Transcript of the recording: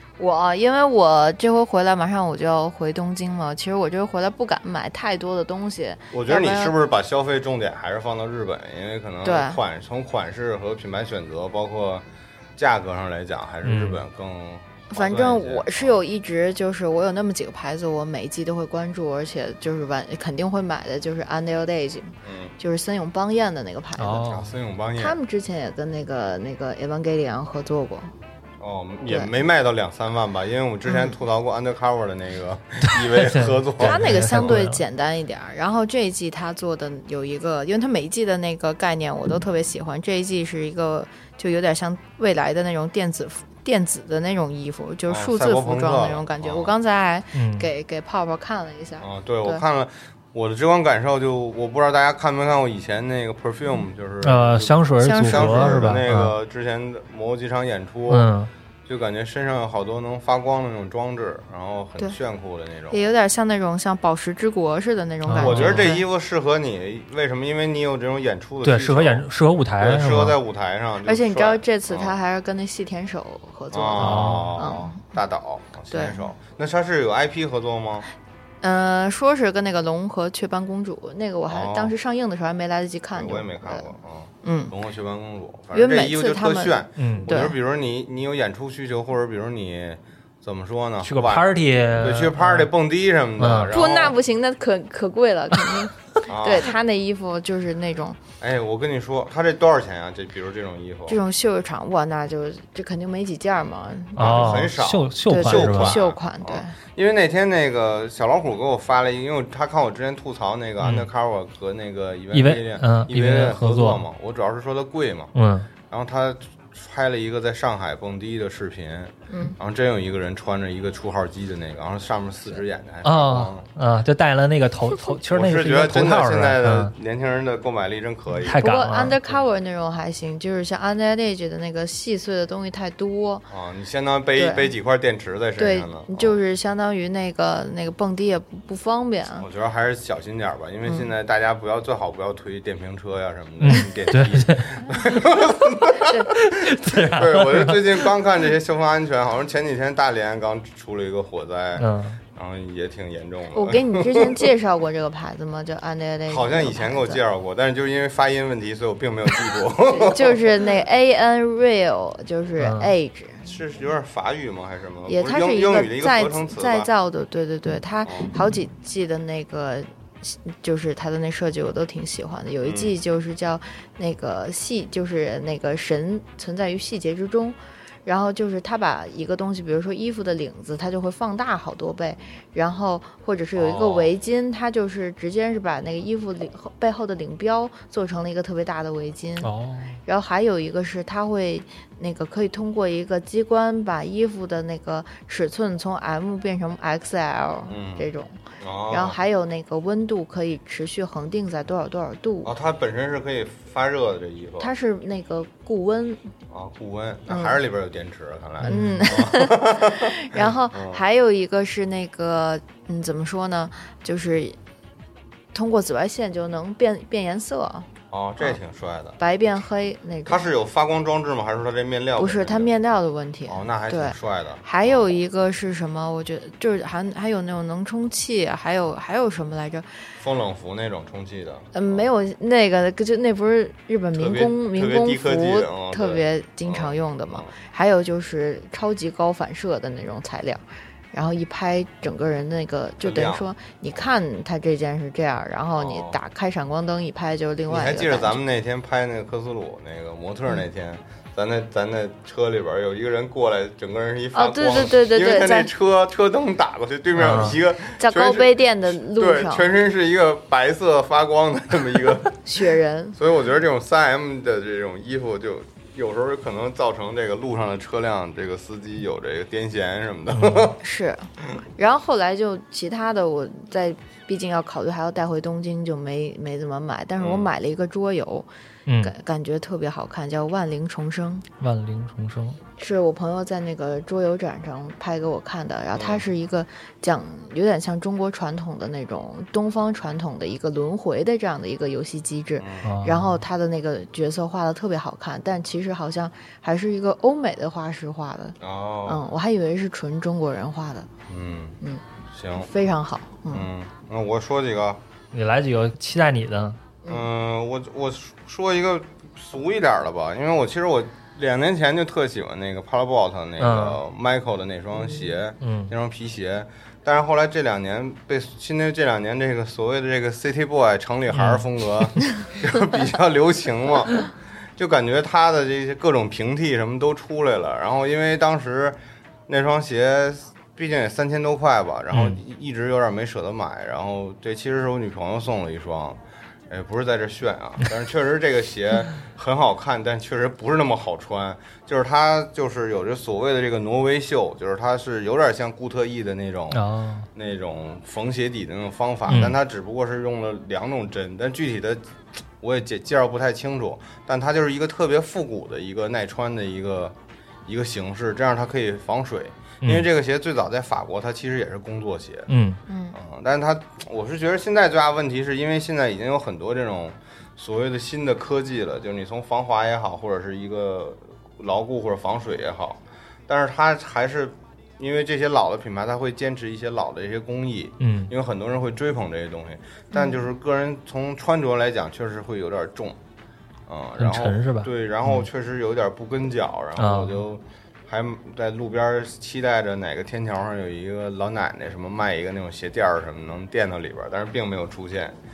我因为我这回回来马上我就要回东京了，其实我这回回来不敢买太多的东西，我觉得你要不然是不是把消费重点还是放到日本？因为可能对款从款式和品牌选择，包括价格上来讲，还是日嗯本更划算反一些。啊正我是有一直就是我有那么几个牌子，我每一季都会关注，而且就是完肯定会买的，就是 a n d e l Days，嗯就是森永邦彦的那个牌子。啊，哦，森永邦他彦们之前也跟那个那个 Evangelion 合作过，哦，也对没卖到两三万吧，因为我们之前吐槽过 Undercover 的那个嗯 以为合作，他那个相对对简单一点儿。然后这一季他做的有一个，因为他每一季的那个概念我都特别喜欢。这一季是一个就有点像未来的那种电子服电子的那种衣服，就是哦数赛字博服朋装克的那种感觉。哦我刚才还嗯，给给泡泡看了一下，啊，对，我对看了，我的直观感受就，我不知道大家看没看过以前那个嗯 perfume，就是呃，就香水组香水香水合儿是吧？啊的那个之前的某几场演出，嗯，就感觉身上有好多能发光的那种装置，然后很对炫酷的那种也。有点像那种像宝石之国似的那种啊感觉。我觉得这对衣服适合你，为什么？因为你有这种演出的对，需适合求演，适合舞台对，是适合吗在舞台上就帅。而且你知道这次嗯他还是跟那细田守合作啊的，嗯哦，大岛对选手，那他是有 IP 合作吗？嗯、说是跟那个龙和雀斑公主，那个我还、哦当时上映的时候还没来得及看，我也没看过对。啊。嗯，龙和雀斑公主，反因为正这每衣服次就他特们炫。嗯我，觉得，对比如你你有演出需求，或者比如你怎么说呢？去个晚 party，啊对，去 party 蹦迪什么的。嗯然不，后那不行，那可可贵了，肯 定。啊对他那衣服就是那种哎，我跟你说，他这多少钱啊？这比如这种衣服，这种秀场，哇，那就这肯定没几件儿嘛。哦，很少秀秀对，款秀是吧？秀款，对，啊因为那天那个小老虎给我发了一个，因为他看我之前吐槽那个嗯 Undercover 和那个以以为为嗯以以为为合合作嘛，我主要是说它贵嘛，嗯，然后他拍了一个在上海蹦迪的视频，嗯，然后真有一个人穿着一个出号机的那个，然后上面四只眼睛还发光哦，啊，就戴了那个头头，其实嗯我那个是一觉个得头真套的是现在的吧？嗯年轻人的购买力真可以嗯，太不赶过了。 undercover 那种还行，就是像 underage 的那个细碎的东西太多，啊！你相当于背对背几块电池在身对上呢，，哦就是是相当于那个那个蹦迪也不不方便。啊我觉得还是小心点儿吧，因为嗯现在大家不要最好不要推电瓶车呀什么的，电梯。对，我就最近刚看这些消防安全，好像前几天大连刚出了一个火灾，嗯，然后也挺严重的。我给你之前介绍过这个牌子吗？就 underage，好像以前给我介绍过，但是就是因为发音问题，所以我并没有记住。就是那 A N real，就是嗯 age，、 是有点法语吗？还是什么？也不它英是一英语的一个再合成词再吧？嗯造的，对对对，它好几季的那个。就是它的那设计我都挺喜欢的，嗯有一季就是叫那个细，就是那个神存在于细节之中，然后就是他把一个东西，比如说衣服的领子，它就会放大好多倍，然后或者是有一个哦围巾，它就是直接是把那个衣服领后背后的领标做成了一个特别大的围巾。哦，然后还有一个是它会那个可以通过一个机关把衣服的那个尺寸从 M 变成 XL 嗯这种，哦，然后还有那个温度可以持续恒定在多少多少度。哦，它本身是可以发热的这衣服，它是那个固温，啊固温，那还是里边有电池，看来，嗯，嗯然后还有一个是那个，嗯，怎么说呢？就是通过紫外线就能变变颜色，哦，这也挺帅的。白变黑那种。它是有发光装置吗？还是说它这面料不本身是就它面料的问题？哦，那还挺对帅的。还有一个是什么？我觉得就是还还有那种能充气，还有还有什么来着？风冷服那种充气的，嗯，没有那个，就那不是日本民工特别特民别工低服科技哦对特别经常用的嘛。嗯还有就是超级高反射的那种材料，然后一拍整个人那个就就等于亮说，你看它这件是这样，然后你哦打开闪光灯一拍就是另你外一个还感觉。嗯记得咱们那天拍那个科斯鲁那个模特儿那天，咱那咱那车里边有一个人过来，整个人是一发光，哦对对对对因为他对在那车车灯打过去，对面有一个在全高是碑店的路对，上，全身是一个白色发光的这么一个，雪人。所以我觉得这种三 M 的这种衣服就。有时候可能造成这个路上的车辆，这个司机有这个癫痫什么的。是，然后后来就其他的，我在毕竟要考虑还要带回东京，就没没怎么买。但是我嗯买了一个桌游，嗯，感感觉特别好看，叫《万灵重生万灵重生，》，是我朋友在那个桌游展上拍给我看的。然后它是一个讲有点像中国传统的那种东方传统的一个轮回的这样的一个游戏机制。嗯啊然后他的那个角色画的特别好看，但其实好像还是一个欧美的画师画的。 哦，嗯，我还以为是纯中国人画的，嗯嗯，行，非常好。嗯嗯，那我说几个，你来几个期待你的，嗯，我我说说一个俗一点儿的吧，因为我其实我两年前就特喜欢那个 Parabot 那个 Michael 的那双鞋，嗯那双皮鞋，但是后来这两年被现在这两年这个所谓的这个 City Boy 城里孩儿风格、嗯就 比较流行嘛，就感觉他的这些各种平替什么都出来了，然后因为当时那双鞋。毕竟也三千多块吧，然后嗯一一直有点没舍得买，然后这其实是我女朋友送了一双，哎，不是在这炫啊，但是确实这 个鞋很好看，但确实不是那么好穿。就是它就是有着所谓的这个挪威袖，就是它是有点像固特异的那种、啊，那种缝鞋底的那种方法，嗯但它只不过是用了两种针，但具体的我也介介绍不太清楚。但它就是一个特别复古的一个耐穿的一个一个形式，这样它可以防水。因为嗯这个鞋最早在法国，它其实也是工作鞋，嗯嗯，但是它，我是觉得现在最大问题是因为现在已经有很多这种所谓的新的科技了，就是你从防滑也好，或者是一个牢固或者防水也好，但是它还是因为这些老的品牌，它会坚持一些老的一些工艺，嗯因为很多人会追捧这些东西，但就是个人从穿着来讲，确实会有点重，嗯，很然后沉是吧嗯啊对，然后确实有点不跟脚，然后我就还在路边期待着哪个天桥上有一个老奶奶什么卖一个那种鞋垫儿什么能垫到里边儿，但是并没有出现。